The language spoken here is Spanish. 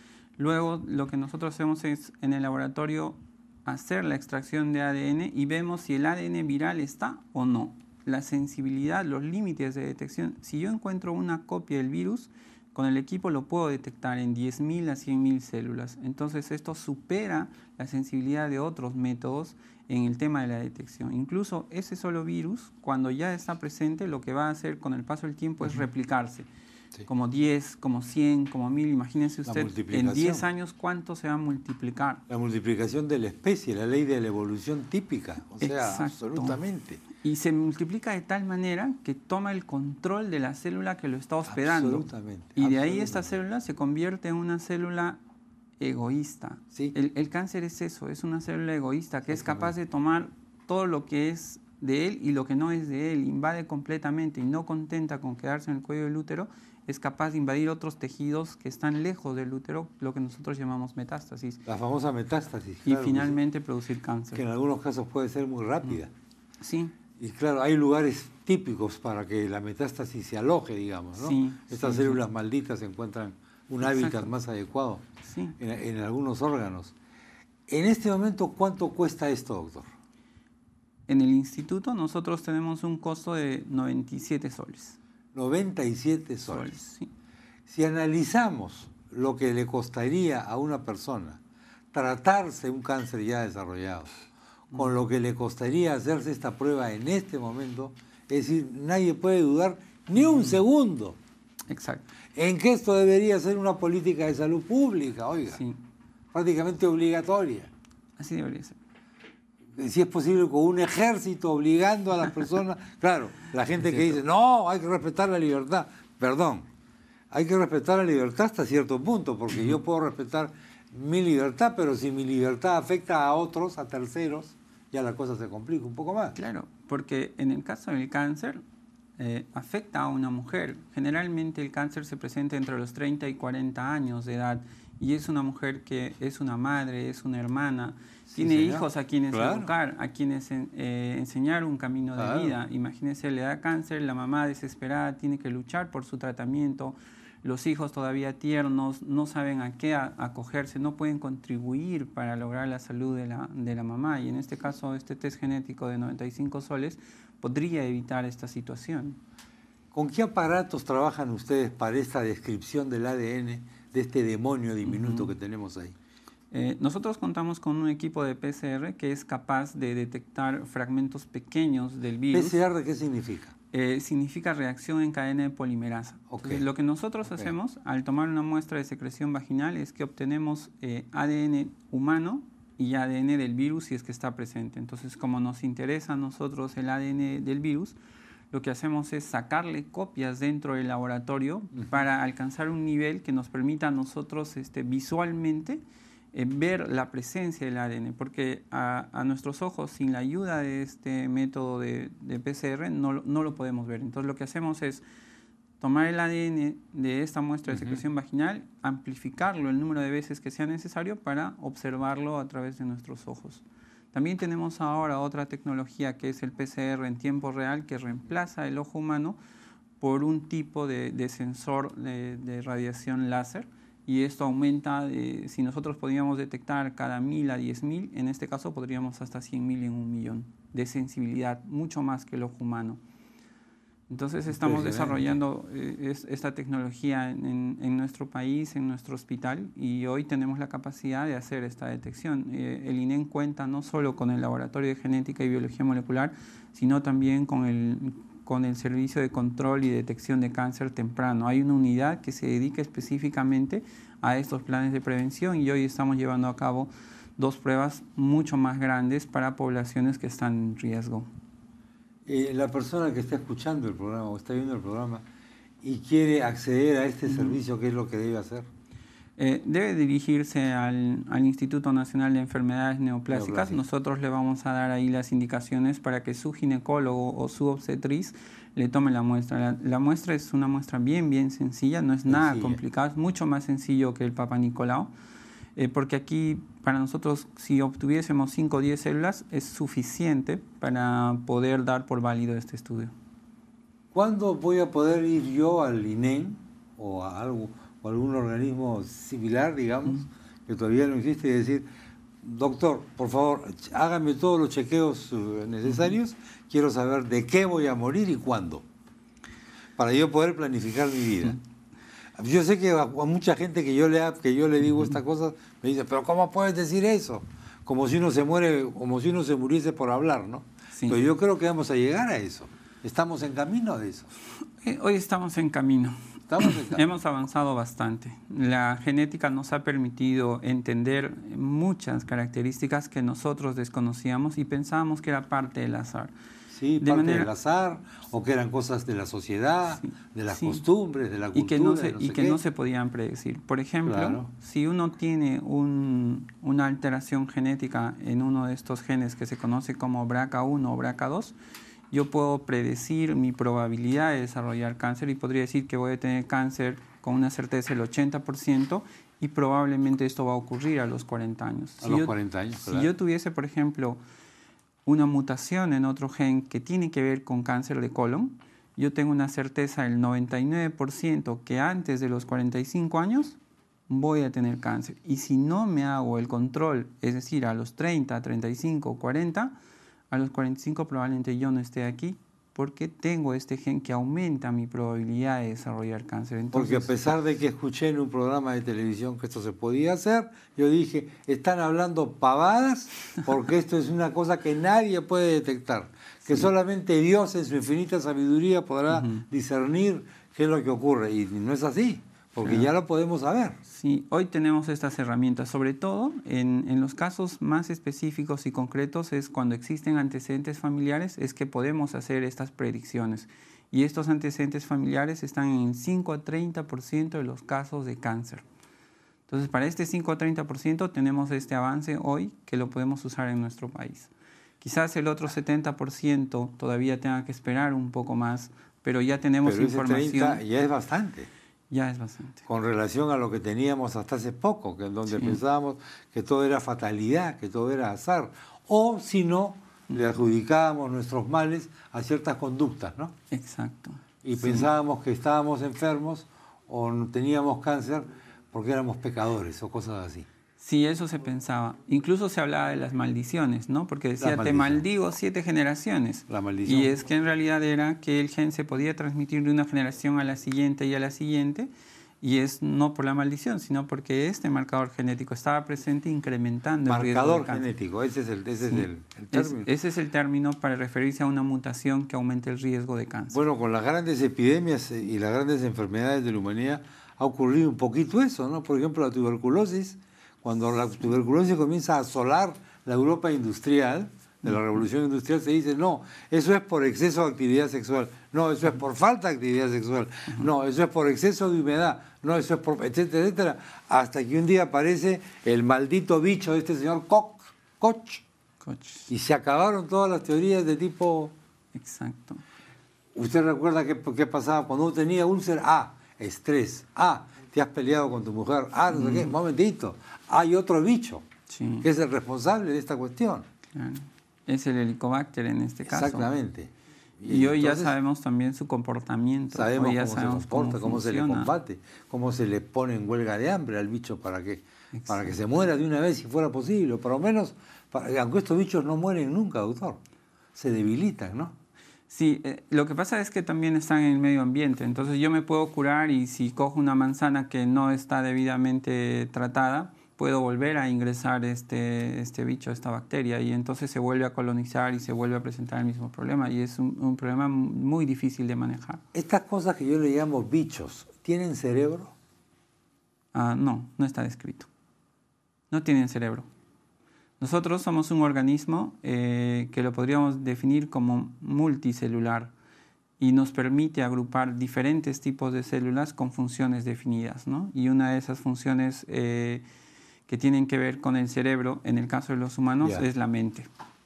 Luego lo que nosotros hacemos es en el laboratorio hacer la extracción de ADN y vemos si el ADN viral está o no. La sensibilidad, los límites de detección. Si yo encuentro una copia del virus, con el equipo lo puedo detectar en 10.000 a 100.000 células. Entonces esto supera la sensibilidad de otros métodos en el tema de la detección. Incluso ese solo virus, cuando ya está presente, lo que va a hacer con el paso del tiempo es replicarse. Como 10, como 100, como 1000. Imagínense usted, en 10 años, ¿cuánto se va a multiplicar? La multiplicación de la especie, la ley de la evolución típica. O sea, absolutamente. Y se multiplica de tal manera que toma el control de la célula que lo está hospedando. Absolutamente. Y de ahí esta célula se convierte en una célula egoísta. Sí. El, cáncer es eso, es una célula egoísta que es capaz de tomar todo lo que es de él y lo que no es de él, invade completamente y no contenta con quedarse en el cuello del útero, es capaz de invadir otros tejidos que están lejos del útero, lo que nosotros llamamos metástasis. La famosa metástasis. Y finalmente producir cáncer. Que en algunos casos puede ser muy rápida. Sí. Y claro, hay lugares típicos para que la metástasis se aloje, digamos, ¿no? Estas células malditas encuentran un hábitat más adecuado en, algunos órganos. En este momento, ¿cuánto cuesta esto, doctor? En el instituto nosotros tenemos un costo de 97 soles. 97 soles. Si analizamos lo que le costaría a una persona tratarse un cáncer ya desarrollado, con lo que le costaría hacerse esta prueba en este momento, es decir, nadie puede dudar ni un segundo. Exacto. En que esto debería ser una política de salud pública, oiga. Prácticamente obligatoria. Así debería ser. Si es posible con un ejército obligando a las personas. claro, la gente que dice, no, hay que respetar la libertad. Perdón, hay que respetar la libertad hasta cierto punto, porque yo puedo respetar mi libertad, pero si mi libertad afecta a otros, a terceros, ya la cosa se complica un poco más. Claro, porque en el caso del cáncer eh, afecta a una mujer. Generalmente el cáncer se presenta entre los 30 y 40 años de edad y es una mujer que es una madre, es una hermana, tiene hijos a quienes educar, a quienes eh, enseñar un camino de vida. Imagínense, le da cáncer, la mamá desesperada tiene que luchar por su tratamiento, los hijos todavía tiernos no saben a qué acogerse, no pueden contribuir para lograr la salud de la, de la mamá. Y en este caso, este test genético de 95 soles podría evitar esta situación. ¿Con qué aparatos trabajan ustedes para esta descripción del ADN de este demonio diminuto que tenemos ahí? Eh, nosotros contamos con un equipo de PCR que es capaz de detectar fragmentos pequeños del virus. ¿PCR qué significa? Eh, significa reacción en cadena de polimerasa. lo que nosotros hacemos al tomar una muestra de secreción vaginal es que obtenemos eh, ADN humano y ADN del virus si es que está presente. Entonces, como nos interesa a nosotros el ADN del virus, lo que hacemos es sacarle copias dentro del laboratorio para alcanzar un nivel que nos permita a nosotros este, visualmente ver la presencia del ADN, porque a, nuestros ojos, sin la ayuda de este método de, PCR, no, no, lo podemos ver. Entonces lo que hacemos es tomar el ADN de esta muestra de secreción vaginal, amplificarlo el número de veces que sea necesario para observarlo a través de nuestros ojos. También tenemos ahora otra tecnología que es el PCR en tiempo real que reemplaza el ojo humano por un tipo de, sensor de, de radiación láser y esto aumenta, si nosotros podríamos detectar cada mil a diez mil, en este caso podríamos hasta cien mil en un millón de sensibilidad, mucho más que el ojo humano. Entonces estamos desarrollando eh, esta tecnología en, nuestro país, en nuestro hospital, y hoy tenemos la capacidad de hacer esta detección. Eh, el INEN cuenta no solo con el Laboratorio de Genética y Biología Molecular, sino también con el, con el Servicio de Control y Detección de Cáncer Temprano. Hay una unidad que se dedica específicamente a estos planes de prevención y hoy estamos llevando a cabo dos pruebas mucho más grandes para poblaciones que están en riesgo. Eh, la persona que está escuchando el programa o está viendo el programa y quiere acceder a este servicio, ¿qué es lo que debe hacer? Eh, debe dirigirse al, Instituto Nacional de Enfermedades Neoplásicas. Nosotros le vamos a dar ahí las indicaciones para que su ginecólogo o su obstetriz le tome la muestra. La, muestra es una muestra bien, bien sencilla, no es nada complicada, es mucho más sencillo que el Papa Nicolau. Eh, porque aquí, para nosotros, si obtuviésemos 5 o 10 células, es suficiente para poder dar por válido este estudio. ¿Cuándo voy a poder ir yo al INEN o a algo, o algún organismo similar, digamos, que todavía no existe, y decir, doctor, por favor, hágame todos los chequeos eh, necesarios, quiero saber de qué voy a morir y cuándo, para yo poder planificar mi vida? Yo sé que a, mucha gente que yo le que yo le digo estas cosas me dice, pero ¿cómo puedes decir eso? Como si uno se muere, como si uno se muriese por hablar, ¿no? Pero yo creo que vamos a llegar a eso. Estamos en camino de eso. Eh, hoy estamos en camino. Estamos. Hemos avanzado bastante. La genética nos ha permitido entender muchas características que nosotros desconocíamos y pensábamos que era parte del azar. Sí, de parte del azar, o que eran cosas de la sociedad, de las costumbres, de la cultura. Y que no se, y que no se podían predecir. Por ejemplo, si uno tiene una alteración genética en uno de estos genes que se conoce como BRCA1 o BRCA2, yo puedo predecir mi probabilidad de desarrollar cáncer y podría decir que voy a tener cáncer con una certeza del 80% y probablemente esto va a ocurrir a los 40 años. A los 40 años, Si yo tuviese, por ejemplo, una mutación en otro gen que tiene que ver con cáncer de colon, yo tengo una certeza del 99% que antes de los 45 años voy a tener cáncer. Y si no me hago el control, es decir, a los 30, 35, 40, a los 45 probablemente yo no esté aquí porque tengo este gen que aumenta mi probabilidad de desarrollar cáncer. porque a pesar de que escuché en un programa de televisión que esto se podía hacer, yo dije, están hablando pavadas porque esto es una cosa que nadie puede detectar, que solamente Dios en su infinita sabiduría podrá discernir qué es lo que ocurre. Y no es así. Porque ya lo podemos saber. Sí, hoy tenemos estas herramientas, sobre todo en, en, los casos más específicos y concretos es cuando existen antecedentes familiares, es que podemos hacer estas predicciones. Y estos antecedentes familiares están en 5 a 30% de los casos de cáncer. Entonces, para este 5 a 30% tenemos este avance hoy que lo podemos usar en nuestro país. Quizás el otro 70% todavía tenga que esperar un poco más, pero ya tenemos pero información. ya es bastante. Ya es bastante. Con relación a lo que teníamos hasta hace poco, que en donde pensábamos que todo era fatalidad, que todo era azar. O si no, le adjudicábamos nuestros males a ciertas conductas, ¿no? Exacto. Y pensábamos que estábamos enfermos o teníamos cáncer porque éramos pecadores o cosas así. Sí, eso se pensaba. Incluso se hablaba de las maldiciones, ¿no? Porque decía, te maldigo siete generaciones. La maldición. Y es que en realidad era que el gen se podía transmitir de una generación a la siguiente y a la siguiente, y es no por la maldición, sino porque este marcador genético estaba presente incrementando marcador el riesgo cáncer. genético, ese es el, ese es el, término. ese es el término para referirse a una mutación que aumente el riesgo de cáncer. Bueno, con las grandes epidemias y las grandes enfermedades de la humanidad ha ocurrido un poquito eso, ¿no? Por ejemplo, la tuberculosis cuando la tuberculosis comienza a asolar la Europa industrial, de la revolución industrial, se dice, no, eso es por exceso de actividad sexual, no, eso es por falta de actividad sexual, no, eso es por exceso de humedad, no, eso es por, etcétera, etcétera, hasta que un día aparece el maldito bicho de este señor Koch, Koch, y se acabaron todas las teorías de tipo... Exacto. ¿Usted recuerda qué, qué pasaba cuando uno tenía úlcer? Ah, estrés. Ah, te has peleado con tu mujer. Ah, no sé qué, momentito hay otro bicho que es el responsable de esta cuestión. Es el helicobacter en este caso. Exactamente. Y, hoy ya sabemos también su comportamiento. Sabemos cómo se comporta, cómo, se le combate, cómo se le pone en huelga de hambre al bicho para que, para que se muera de una vez si fuera posible. O por lo menos, aunque estos bichos no mueren nunca, doctor, se debilitan, ¿no? Sí, eh, lo que pasa es que también están en el medio ambiente. Entonces yo me puedo curar y si cojo una manzana que no está debidamente tratada, puedo volver a ingresar este, este bicho, esta bacteria, y entonces se vuelve a colonizar y se vuelve a presentar el mismo problema, y es un, problema muy difícil de manejar. Estas cosas que yo le llamo bichos, ¿tienen cerebro? Ah, no, no está descrito. No tienen cerebro. Nosotros somos un organismo eh, que lo podríamos definir como multicelular y nos permite agrupar diferentes tipos de células con funciones definidas. ¿no? Y una de esas funciones eh, que tienen que ver con el cerebro, en el caso de los humanos, es la mente.